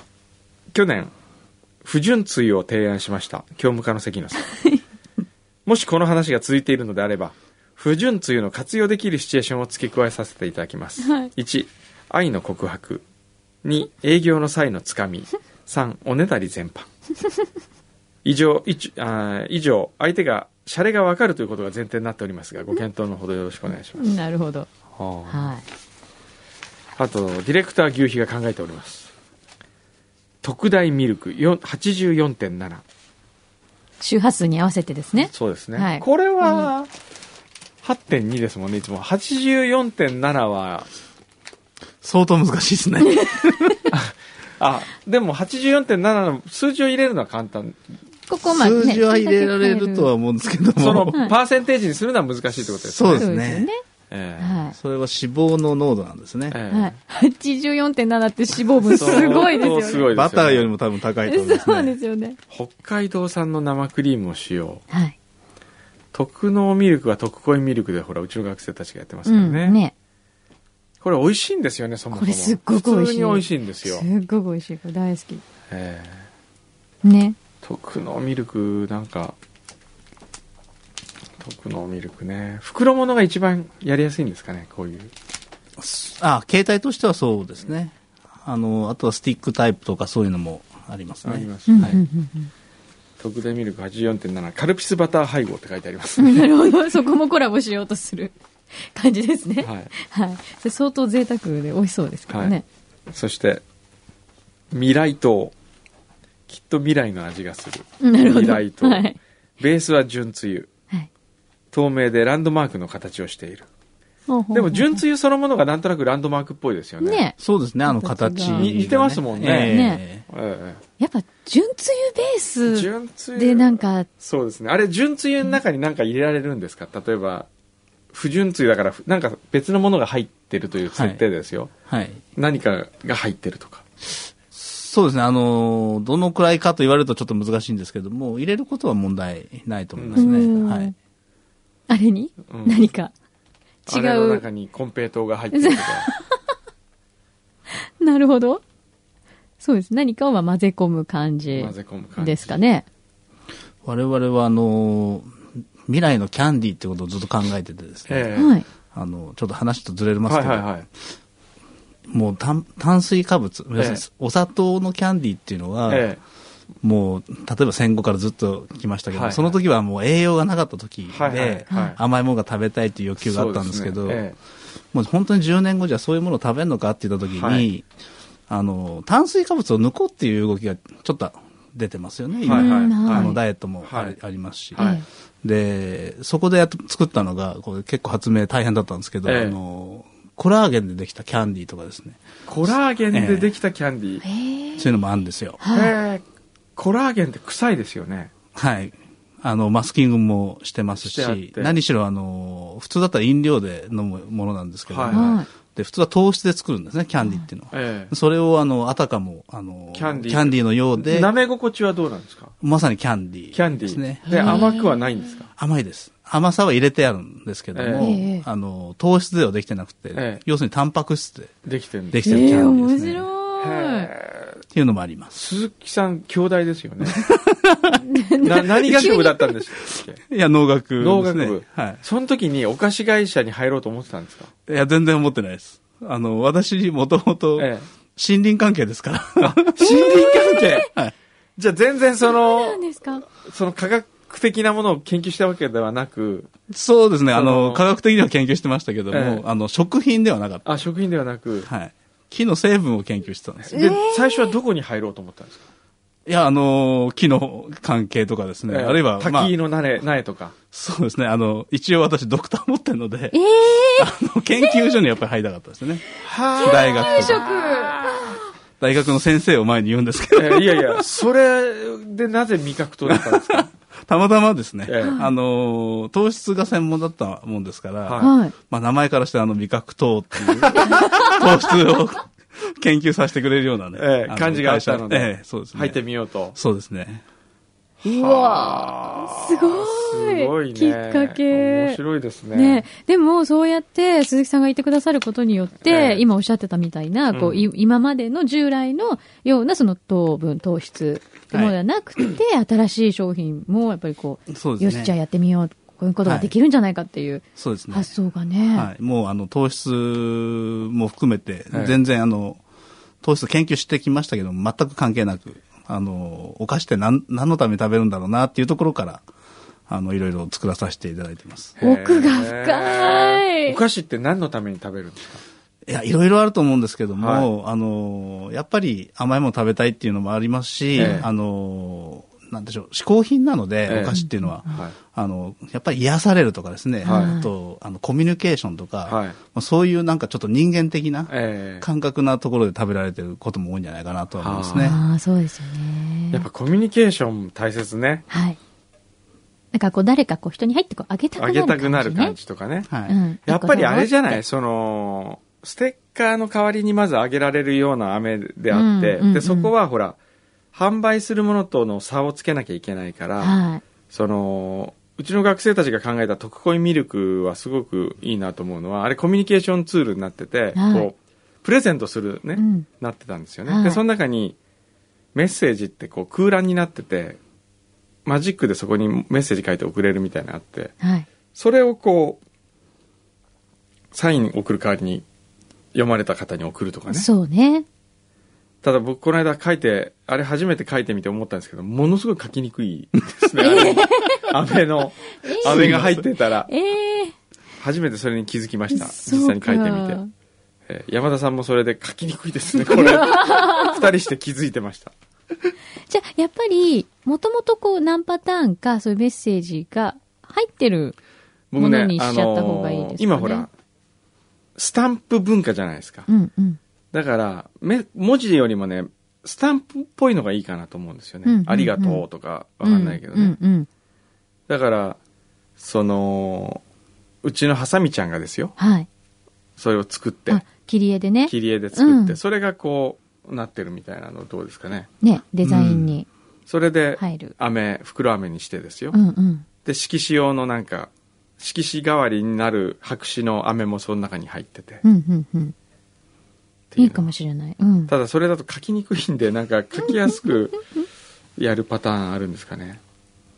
去年不純追を提案しました教務課の関 野さんもしこの話が続いているのであれば不純追の活用できるシチュエーションを付け加えさせていただきます、はい1愛の告白2営業の際のつかみ3おねだり全 般以上一あー以上相手がシャレがわかるということが前提になっておりますがご検討のほどよろしくお願いします、なるほど。はあはい。あと、ディレクター牛皮が考えております。特大ミルクよん84.7。周波数に合わせてですね。そうですね。はいこれは、8.2ですもんね、いつも。84.7は、相当難しいですね。あ、でも84.7の数字を入れるのは簡単。こ こまで、ね。数字は入れられるとは思うんですけどその、も。パーセンテージにするのは難しいってことですそね。うでそすうですよねね。ええはそれは脂肪の濃度なんですね。ええはい。84.7って脂肪分すごいですよ相ね。当すごいですよねバターよりも多分高いと思いますそうでね。すよね。北海道産の生クリームを使用。はい。特濃ミルクは特濃いミルクで、ほら、うちの学生たちがやってますうからん。ね。ね。これ美味しいんですよね、そもそも。これすっごく美味しい普通に美味しいんですすよっ。ごく美味しい。これ大好き。ええね。特のミルクなんか特のミルクね袋物が一番やりやすいんですかねこういうあ、携帯としてはそうですね。あの、あとはスティックタイプとかそういうのもありますね。ますはうんうんい特大ミルク84.7カルピスバター配合って書いてあります、 うんなるほど。そこもコラボしようとする感じですね。はい、はい。それ相当贅沢で美味しそうですからね。そして未来糖きっと未来の味がするうんなるほ未ど。来糖、はい。ベースは純つゆはい。透明でランドマークの形をしているほうほうほうでも純つゆそのものがなんとなくランドマークっぽいですよねねそうですね、あの形がね、似てますもんねねええやっぱ、純つゆベーええス純つゆでなんか、そうですね。あれ、純つゆの中に何か入れられるんですか例えば、不純つゆだから、ふなんか別のものが入ってるという設定ですよ。はい。何かが入ってるとか。そうですね、あの、どのくらいかと言われるとちょっと難しいんですけども、入れることは問題ないと思いますうんね。はい。あれにうん何か違あれのう中。にコンペイトーが入っ てるとか。なるほど。そうです。何かをまあ混ぜ込む感じ混ぜ込む感じ。ですかね。我々は、あの、未来のキャンディーってことをずっと考えててですね、ええはい。あの、ちょっと話とずれますはけいど、はいはい。もう炭炭水化物、皆さんええお砂糖のキャンディーっていうのは、えもう、例えば戦後からずっと来ましたけど、はいはいその時はもう栄養がなかった時で、はいはいはい甘いものが食べたいという欲え。求があったんですけそど、うねえもう本当に10年後じゃそういうものを食べるのかって言った時に、はいあの、炭水化物を抜こうっていう動きがちょっと出てますよね、今はいはいうんはいあのダイエットもあ,、はいありますし。はいえで、そこでやっと作ったのが、これ結構発明大変だったんですけど、ええあの、コラーゲンでできたキャンディーとかですね、えコラーゲンでできたキャンディー。えへえそういうのもあるんですよ。ええコラーゲンって臭いですよね。はい。あの、マスキングもしてますしてあっ、して何しろあの、普通だったら飲料で飲むものなんですけど、はいはい。で、普通は糖質で作るんですね、キャンディーっていうのは。ええ。それをあの、あたかも、あの、キャンディーのようで、舐め心地はどうなんですかまさにキャンディー。キャンデですィねー。。で、甘くはないんですか甘いです。甘さは入れてあるんですけども、ええあの、糖質ではできてなくて、ええ要するにタンパク質でできてるんでです。きてるキえャーンディー面ですね。白い。へえっていうのもあります。鈴木さん、兄弟ですよね。な何学部だったんでしたっけいや、農学ですね。農学部。はい。その時にお菓子会社に入ろうと思ってたんですかいや、全然思ってないです。あの、私、もともと、森ええ林関係ですから。 森林関係はい。じゃあ全然その何、ですかその科学的なものを研究したわけではなく、そうですね。あその、の科学的には研究してましたけども、ええあの、食品ではなかっあ、食品ではなく、た。はい。木の成分を研究してたんですよ。で、最初はどこに入ろうと思ったんですかえいや、あのー木の関係とかですね。えーあるいは、まあ滝、の苗苗とか。そうですね。あの、一応私ドクター持ってるのでえ、えあの、研究所にやっぱり入りたかったですね。大学とか。大学の先生を前に言うんですけど、えーいやいや、それでなぜ味覚取れたんです かたまたまですね、ええあのー糖質が専門だったもんですから、はいはい。まあ名前からしてあの味覚糖っていう、糖質を研究させてくれるようなね、ええあの感じがあったので会社ええそうですね。入ってみようと。そうですね。うわーすごいすごいね。きっかけ面白いですね。ねでも、そうやって鈴木さんがいてくださることによって、ええ今おっしゃってたみたいな、こう、い今までの従来のようなその糖分、糖質ってものではなくて、新しい商品もやっぱりこう、そうでよすね。し、じゃあやってみよう。こういうことができるんじゃないかっていうそうですね。発想がね。はい、もうあの糖質も含めてはい、全然あの、糖質研究してきましたけど、全く関係なく、あの、お菓子って何何のために食べるんだろうなっていうところから、あの、いろいろ作らさせていただいてます。へー奥が深いお菓子って何のために食べるんですかいや、いろいろあると思うんですけども、あの、やっぱり甘いもの食べたいっていうのもありますし、ええあの、なんでしょう、嗜好品なので、ええお菓子っていうのは。はい。あの、やっぱり癒されるとかですね、はいあと、あの、コミュニケーションとか、はいまあそういうなんかちょっと人間的な、ええ感覚なところで食べられてることも多いんじゃないかなとは思いますね。ああ、そうですよね。やっぱコミュニケーション大切ね。はい。なんかこう、誰かこう、人に入ってこう、あげたくなある感じ、ね。げたくなる感じとかね。はい。うん。やっぱりあれじゃないいその、ステッカーの代わりにまずあげられるような飴であっうて、んうんうで、んそこはほら、販売するものとの差をつけなきゃいけないから、はい。その、うちの学生たちが考えた特恋ミルクはすごくいいなと思うのは、あれコミュニケーションツールになってて、はいこう、プレゼントするね、うんなってたんですよね。はいで、その中に、メッセージってこう空欄になってて、マジックでそこにメッセージ書いて送れるみたいなのあって、はい。それをこう、サイン送る代わりに読まれた方に送るとかね。そうね。ただ僕この間書いて、あれ初めて書いてみて思ったんですけど、ものすごい書きにくいですね。 あの飴の、飴が入ってたら、ええ初めてそれに気づきました。そう実際に書いてみかて。えー山田さんもそれで書きにくいです ね、これ。二人して気づいてました。じゃあ、やっぱり、もともとこう、何パターンか、そういうメッセージが入ってる。僕もねのに、しあちゃった方のがいいですかねー今ほら、スタンプ文化じゃないですか。うんうん。だから、め、文字よりもね、スタンプっぽいのがいいかなと思うんですよね。うんうんうんありがとうとか、わかんないけどね。うんうんうん。だから、その、うちのハサミちゃんがですよ。はい。それを作って、あ、切り絵でね。切り絵で作って、うんそれがこう、なってるみたいなのどうですかね。ね、デザインにそれで、入る。飴、袋飴にしてですよ。うんうん。で、色紙用のなんか、色紙代わりになる白紙の飴もその中に入ってて。っうんうんうん。ていいうのいかもしれない。うん。ただそれだと書きにくいんで、なんか書きやす くやるパターンあるんですかね。